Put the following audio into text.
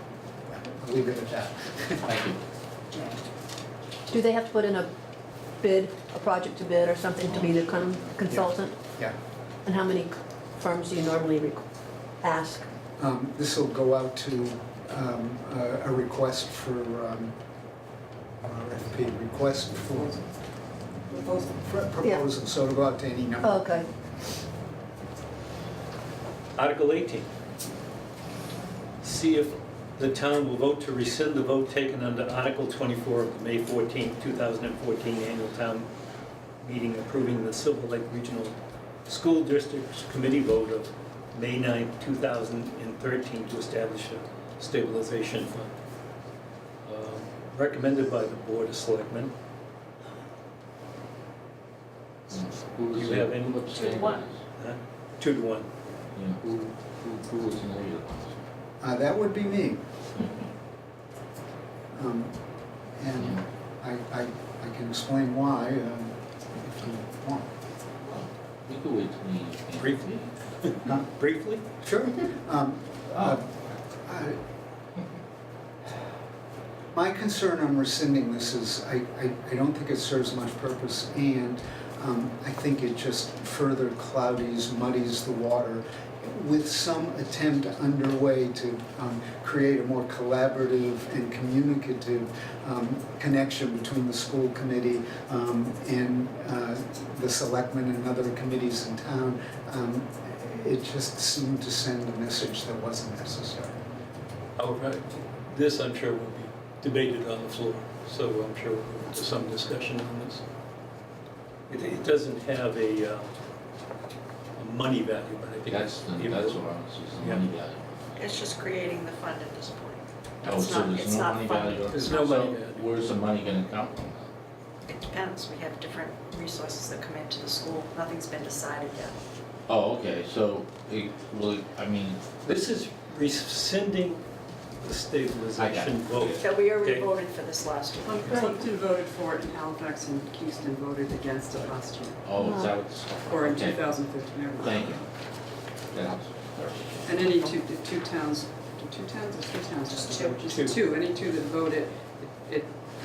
I'll leave it at that. Thank you. Do they have to put in a bid, a project to bid or something to be the con- consultant? Yeah. And how many firms do you normally re- ask? Um, This will go out to um, a a request for, um, RFP, request for for proposal, so it'll go out to any number. Oh, Okay, Article 18, see if the town will vote to rescind the vote taken under Article 24 of the May 14, 2014 annual town meeting approving the Silver Lake Regional School District's committee vote of May 9, 2013 to establish a stabilization fund. Um, Recommended by the Board of Selectmen. Who is You have it? any- What's the name of One. it? huh? Two to one. Yeah, who, who, who was in lead? Uh, That would be me. Um, And I, I, I can explain why um, if you want. You could wait till me. Briefly. Not- Briefly? Sure. Um, Oh. uh, I- My concern on rescinding this is, I, I, I don't think it serves much purpose, and um, I think it just further cloudies, muddies the water with some attempt underway to um, create a more collaborative and communicative um, connection between the school committee um, and uh, the selectmen and other committees in town. Um, It just seemed to send a message that wasn't necessary. Outright. This, I'm sure, will be debated on the floor, so I'm sure we'll go into some discussion on this. It, it doesn't have a, uh, a money value, but I think. That's, the- it will- that's what I was, is the money value. It's just creating the fund at this point. Oh, It's so not- there's it's no not money funded. value. There's no So money value. Where's the money gonna come from? It depends, we have different resources that come into the school, nothing's been decided yet. Oh, okay, so it, well, I mean, This is rescinding the stabilization vote. That Okay. we already voted for this last year. Well, Plimpton voted for it, and Halifax and Kingston voted against it last year, oh, is that what's? or in okay, 2015. or- Thank you. That helps. Perfect. And any two, the two towns, the two towns or three towns? Just that voted? Just two, any two that voted, it, it,